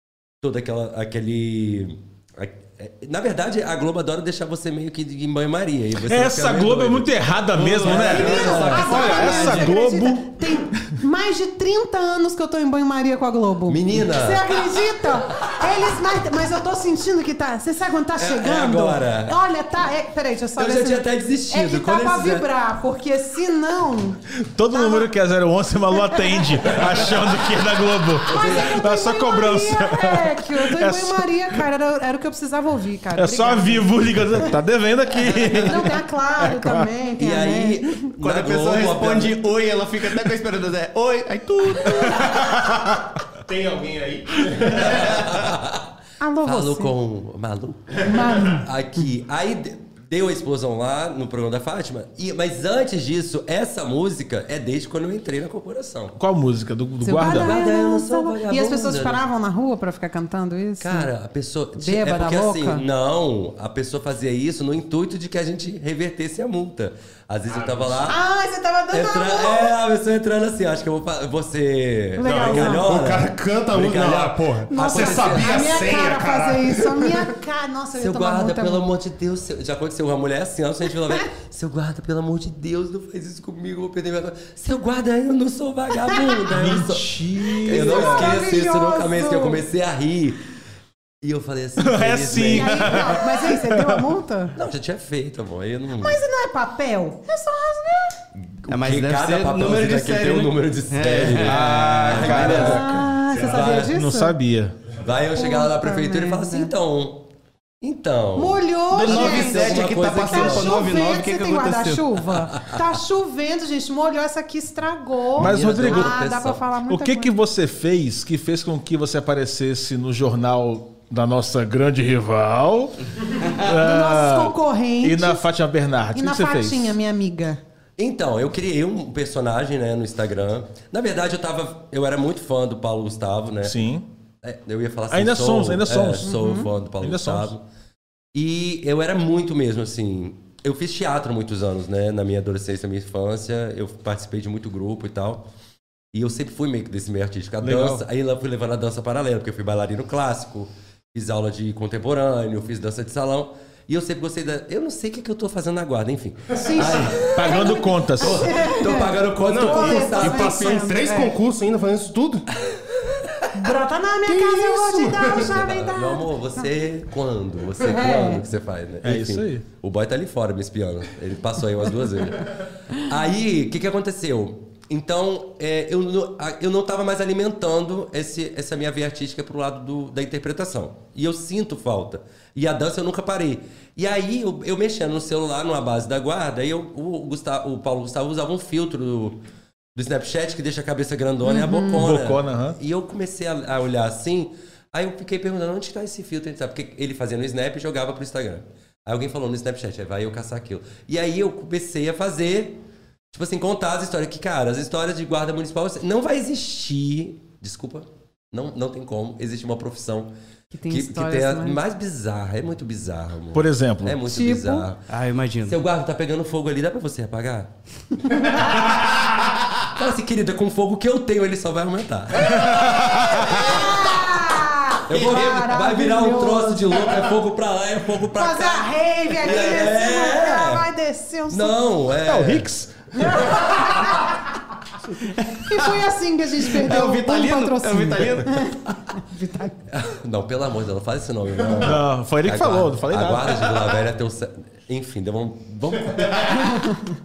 todo aquela, aquele. a- é, Na verdade, a Globo adora deixar você meio que em banho-maria. e você fica Essa meio Globo é doido. muito errada mesmo, né? Menino, Olha, olha, essa Globo- Tem mais de 30 anos que eu tô em banho-maria com a Globo. Menina. Você acredita? Eles, mas, mas eu tô sentindo que tá. Você sabe quando tá chegando? É, agora. Olha, tá. É, peraí, deixa eu só Eu ver já se- tinha até desistido. É que tá Quando pra eles fizeram- vibrar, porque se não. Todo número que é 011, Malu atende, achando que é da Globo. Mas é que eu tô É em só banho-maria, cobrança. É, que eu tô em É só- banho-maria, cara. Era, era o que eu precisava ouvir, cara. É só a Obrigada. Vivo ligando. Tá devendo aqui. Não, tem a É Claro também. Tem E a aí, Net. Quando na a pessoa Globo, responde oi, ela fica até com a esperança. É, oi, aí tudo. Tem alguém aí? Alô, Falo você. com o Malu. Mano. Aqui. Aí de- Deu a explosão lá no programa da Fátima. E, mas antes disso, essa música é desde quando eu entrei na corporação. Qual música? Do, do Seu guarda? guarda, Guarda, eu não eu sou sou- E as vagabunda, pessoas né? paravam na rua pra ficar cantando isso? Cara, a pessoa. Bêbada, é porque louca? assim, não, a pessoa fazia isso no intuito de que a gente revertesse a multa. Às vezes eu tava lá. Ah, você tava dando entra- amor. é, a pessoa entrando assim, acho que eu vou. fa- Você. Legal. brincalhona? O cara canta a música. Não, Brincalhona? ah, porra. Nossa, você sabia a a minha senha, cara cara. fazer isso, a minha cara. Nossa, eu ia Seu tomar é guarda, muita pelo amor de Deus. seu- Já aconteceu uma mulher assim, antes a gente falou, velho, seu guarda, pelo amor de Deus, não faz isso comigo, eu vou perder minha. Seu guarda, eu não sou vagabunda. eu não sou- Mentira. Eu não esqueço isso nunca mais, Maravilhoso. que eu comecei a rir. E eu falei assim. É infelizmente- E aí, não, mas aí, você deu a multa? Não, já tinha feito, amor. Eu não... Mas não é papel? É só rasgar. É, mas Porque deve cada ser papelzinho número de daquele série, tem um né? número de série. né? Ah, cara. Ah, você sabia disso? Não sabia. Vai eu chegar lá na Puta prefeitura e falar assim, merda. então. Então. Molhou, Do gente. 97 Alguma aqui coisa tá que Tá passando pra chovendo, 99, o que você que tem aconteceu? guarda-chuva? Tá chovendo, gente. Molhou, essa aqui estragou. Mas, Rodrigo, ah, dá pra falar o muita que que coisa. você fez que fez com que você aparecesse no jornal da nossa grande rival Ah, Dos nossos e concorrentes na Fátima Bernardes? o que e na que você fatinha, fez? minha amiga. Então, eu criei um personagem, né, no Instagram. Na verdade, eu tava. Eu era muito fã do Paulo Gustavo, né? Sim. É, eu ia falar assim. Ainda sou, somos, ainda é, somos. Uhum. sou fã do Paulo Ainda Gustavo. somos. E eu era muito mesmo, assim. Eu fiz teatro há muitos anos, né? Na minha adolescência, na minha infância. Eu participei de muito grupo e tal. E eu sempre fui meio que desse meio artístico. A Legal. dança. Aí lá eu fui levando a dança paralela, porque eu fui bailarino clássico, fiz aula de contemporâneo, fiz dança de salão. E eu sempre gostei da. Eu não sei o que, que eu tô fazendo na guarda, enfim. Sim, Pagando contas. Tô pagando conta Não, tô Olha, concursado. e um passei em pensando, três é. concursos ainda fazendo isso tudo. brota na minha casa, eu vou te dar o jovem Meu amor, você quando? Você quando que você faz, né? É isso aí. O boy tá ali fora me espiando. Ele passou aí umas duas vezes. Aí, o que, que aconteceu? Então, é, eu, não- a- eu não tava mais alimentando esse- essa minha veia artística pro lado do- da interpretação. E eu sinto falta. E a dança eu nunca parei. E aí, eu, eu mexendo no celular, numa base da guarda, aí eu, o, Gustavo- o Paulo Gustavo usava um filtro do, do Snapchat que deixa a cabeça grandona e a bocona. Bocona, né? aham. E eu comecei a, a olhar assim, aí eu fiquei perguntando onde está esse filtro, sabe? Porque ele fazia no Snap e jogava pro Instagram. Aí alguém falou no Snapchat, aí vai eu caçar aquilo. E aí eu comecei a fazer, tipo assim, contar as histórias. Que, cara, as histórias de guarda municipal assim, não vai existir. Desculpa, não, não tem como. Existe uma profissão Que tem que, histórias tem a mais- mais bizarra. É muito bizarro, amor. Por exemplo, É muito Tipo? bizarro. Ah, eu imagino. Seu guarda tá pegando fogo ali, dá pra você apagar? Fala assim, querida, com o fogo que eu tenho, ele só vai aumentar. Eu vou- vai virar um troço de louco, é fogo pra lá, é fogo pra Fazer a cá. rave aqui É. nesse lugar, vai descer um Não, é. é o Hicks. E foi assim que a gente perdeu É o um Vitalino? É o patrocínio. Vitalino? Não, pelo amor de Deus, não faz esse nome. Não, Não, Ah, foi ele que falou, não falei a nada. guarda de Vila Velha tem um... ce- Enfim, então vamos... vamos...